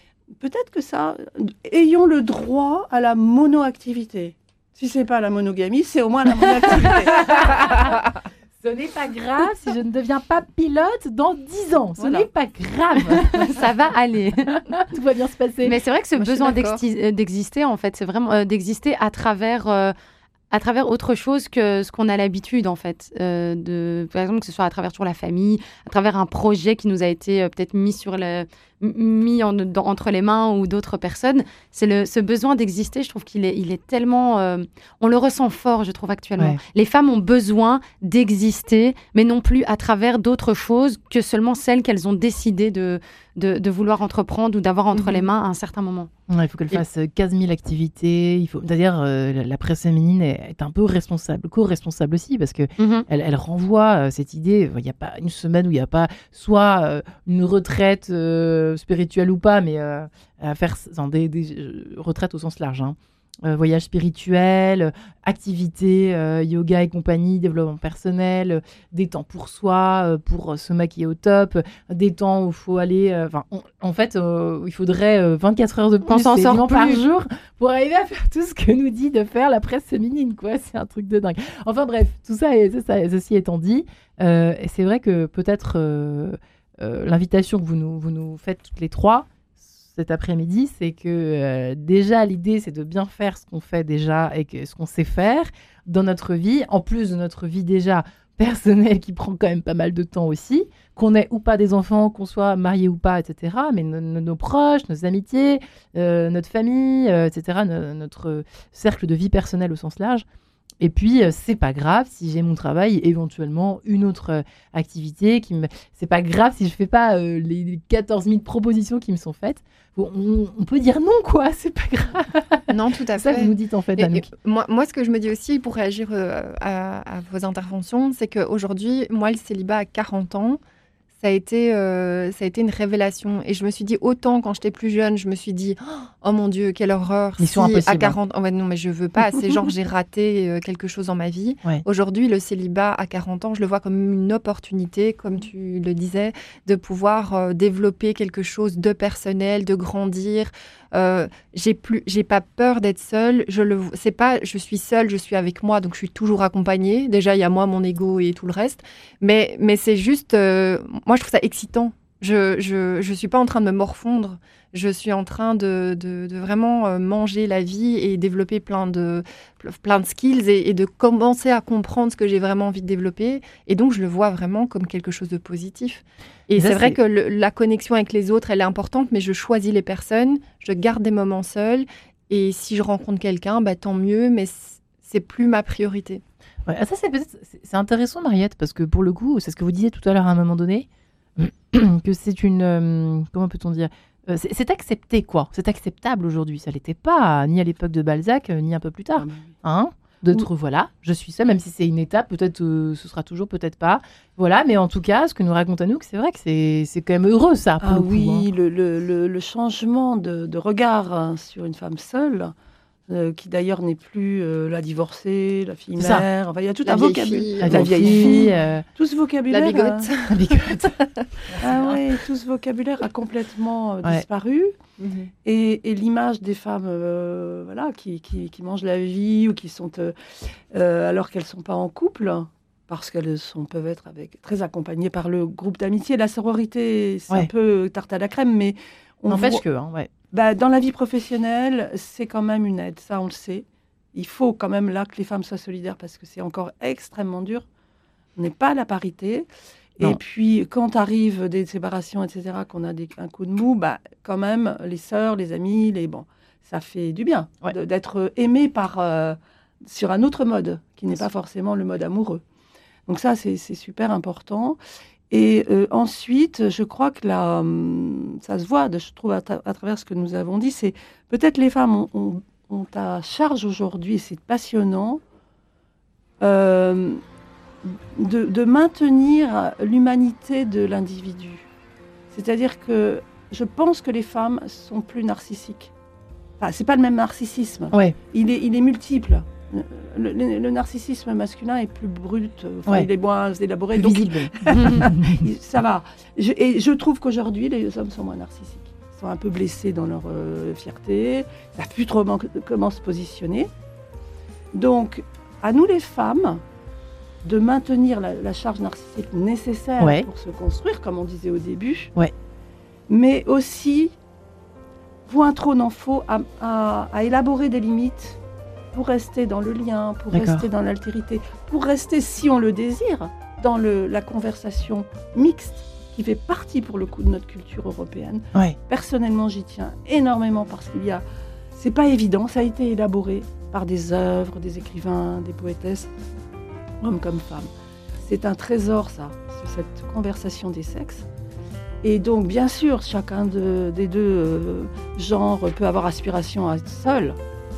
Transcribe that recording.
peut-être que ça, ayons le droit à la monoactivité. Si c'est pas la monogamie, c'est au moins la monoactivité. Ce n'est pas grave si je ne deviens pas pilote dans 10 ans. Ce n'est pas grave. Ça va aller. Tout va bien se passer. Mais c'est vrai que ce besoin euh, d'exister, en fait, c'est vraiment euh, d'exister à travers. Euh, à travers autre chose que ce qu'on a l'habitude en fait de par exemple que ce soit à travers toujours la famille à travers un projet qui nous a été peut-être mis sur le mis entre les mains ou d'autres personnes. C'est ce besoin d'exister, je trouve qu'il est, il est tellement... Euh, on le ressent fort, je trouve, actuellement. Les femmes ont besoin d'exister, mais non plus à travers d'autres choses que seulement celles qu'elles ont décidé de, de, vouloir entreprendre ou d'avoir entre mhm. les mains à un certain moment. il faut qu'elles fassent 15 000 activités. Il faut, c'est-à-dire, euh, la presse féminine est, un peu responsable, co-responsable aussi, parce que mhm. elle, renvoie euh, cette idée. Il n'y a pas une semaine où il n'y a pas soit une retraite spirituel ou pas, mais euh, à faire dans des, euh, retraites au sens large. Hein. Euh, voyage spirituel, activité, yoga et compagnie, développement personnel, des temps pour soi, pour se maquiller au top, des temps où il faut aller. Enfin, en fait, il faudrait 24 heures de plus, par jour pour arriver à faire tout ce que nous dit de faire la presse féminine, quoi. C'est un truc de dingue. Enfin bref, tout ça, et, ça ceci étant dit, c'est vrai que peut-être euh, l'invitation que vous nous, vous nous faites toutes les trois cet après-midi, c'est que euh, déjà l'idée c'est de bien faire ce qu'on fait déjà et que ce qu'on sait faire dans notre vie, en plus de notre vie déjà personnelle qui prend quand même pas mal de temps aussi, qu'on ait ou pas des enfants, qu'on soit marié ou pas, etc. Mais nos proches, nos amitiés, euh, notre famille, etc. notre cercle de vie personnelle au sens large. Et puis, euh, c'est pas grave si j'ai mon travail, éventuellement une autre euh, activité. qui me... C'est pas grave si je fais pas euh, les 14 000 propositions qui me sont faites. On, on peut dire non, quoi, c'est pas grave. Non, tout à Ça, fait. vous nous dites en fait, Et- moi, moi, ce que je me dis aussi pour réagir euh, à, à vos interventions, c'est qu'aujourd'hui, moi, le célibat à 40 ans, ça a, été, euh, ça a été une révélation. Et je me suis dit, autant quand j'étais plus jeune, je me suis dit, oh mon Dieu, quelle horreur. Mission si impossible, à hein. 40 ans, ouais, non, mais je veux pas. C'est genre, j'ai raté euh, quelque chose dans ma vie. Ouais. Aujourd'hui, le célibat à 40 ans, je le vois comme une opportunité, comme tu le disais, de pouvoir euh, développer quelque chose de personnel, de grandir. Euh, j'ai plus, j'ai pas peur d'être seule. Je le, c'est pas, je suis seule, je suis avec moi, donc je suis toujours accompagnée. Déjà, il y a moi, mon ego et tout le reste. Mais, mais c'est juste, euh, moi, je trouve ça excitant. Je, je, je suis pas en train de me morfondre. Je suis en train de, de, de vraiment euh, manger la vie et développer plein de, plein de skills et, et de commencer à comprendre ce que j'ai vraiment envie de développer. Et donc, je le vois vraiment comme quelque chose de positif. Et c'est vrai que le- la connexion avec les autres, elle est importante, mais je choisis les personnes, je garde des moments seuls. Et si je rencontre quelqu'un, bah, tant mieux, mais c'est plus ma priorité. Ouais, ah, ça, c'est intéressant, Mariette, parce que pour le coup, c'est ce que vous disiez tout à l'heure à un moment donné, que c'est une. euh, comment peut-on dire? Euh, c'est accepté, quoi. C'est acceptable aujourd'hui. Ça l'était pas, ni à l'époque de Balzac, euh, ni un peu plus tard. Ah, bah oui. Hein? D'être, voilà, je suis seule, même si c'est une étape, peut-être euh, ce sera toujours, peut-être pas. Voilà, mais en tout cas, ce que nous raconte Anouk, c'est vrai que c'est c'est quand même heureux, ça, pour Ah le coup, hein. oui, le, le- le- le changement de, de regard hein, sur une femme seule, euh, qui d'ailleurs n'est plus euh, la divorcée, la fille mère. Enfin, il y a tout La un vocabulaire. fille, La la vieille fille, fille. euh, Tout ce vocabulaire. La bigote. a- la bigote. ah oui, tout ce vocabulaire a complètement euh, Ouais. disparu. Et, et l'image des femmes euh, voilà, qui, qui, qui mangent la vie ou qui sont, euh, euh, alors qu'elles ne sont pas en couple, parce qu'elles sont, peuvent être avec, très accompagnées par le groupe d'amitié. La sororité, c'est Ouais. un peu tarte à la crème, mais on N'empêche voit- que, hein, ouais. Bah, dans la vie professionnelle, c'est quand même une aide, ça on le sait. Il faut quand même là que les femmes soient solidaires parce que c'est encore extrêmement dur. On n'est pas à la parité. Non. Et puis, quand arrivent des séparations, etc., qu'on a des, un coup de mou, bah, quand même, les sœurs, les amis, les bon, ça fait du bien Ouais. d'être aimé par, euh, sur un autre mode, qui n'est pas forcément le mode amoureux. Donc ça, c'est super important. Et euh, ensuite, je crois que là, hum, ça se voit, je trouve, à, tra- à travers ce que nous avons dit, c'est peut-être les femmes ont, ont- ont à charge aujourd'hui, et c'est passionnant, euh, de, de maintenir l'humanité de l'individu. C'est-à-dire que je pense que les femmes sont plus narcissiques. Enfin, c'est pas le même narcissisme. Ouais. Il est, il est multiple. Le, le- le narcissisme masculin est plus brut, enfin, Ouais. il est moins élaboré. Plus donc visible. ça va. Je- et je trouve qu'aujourd'hui, les hommes sont moins narcissiques. Ils sont un peu blessés dans leur euh, fierté. Ils savent plus trop comment, comment se positionner. Donc, à nous les femmes, de maintenir la, la charge narcissique nécessaire Ouais. pour se construire, comme on disait au début. Ouais. Mais aussi, point trop n'en faut, à, à- à élaborer des limites pour rester dans le lien, pour rester dans l'altérité, pour rester, si on le désire, dans le- la conversation mixte qui fait partie pour le coup de notre culture européenne. Ouais. Personnellement, j'y tiens énormément parce qu'il y a, c'est pas évident, ça a été élaboré par des œuvres, des écrivains, des poétesses, hommes comme femmes. C'est un trésor, ça, cette conversation des sexes. Et donc, bien sûr, chacun de- des deux euh, genres peut avoir aspiration à être seul,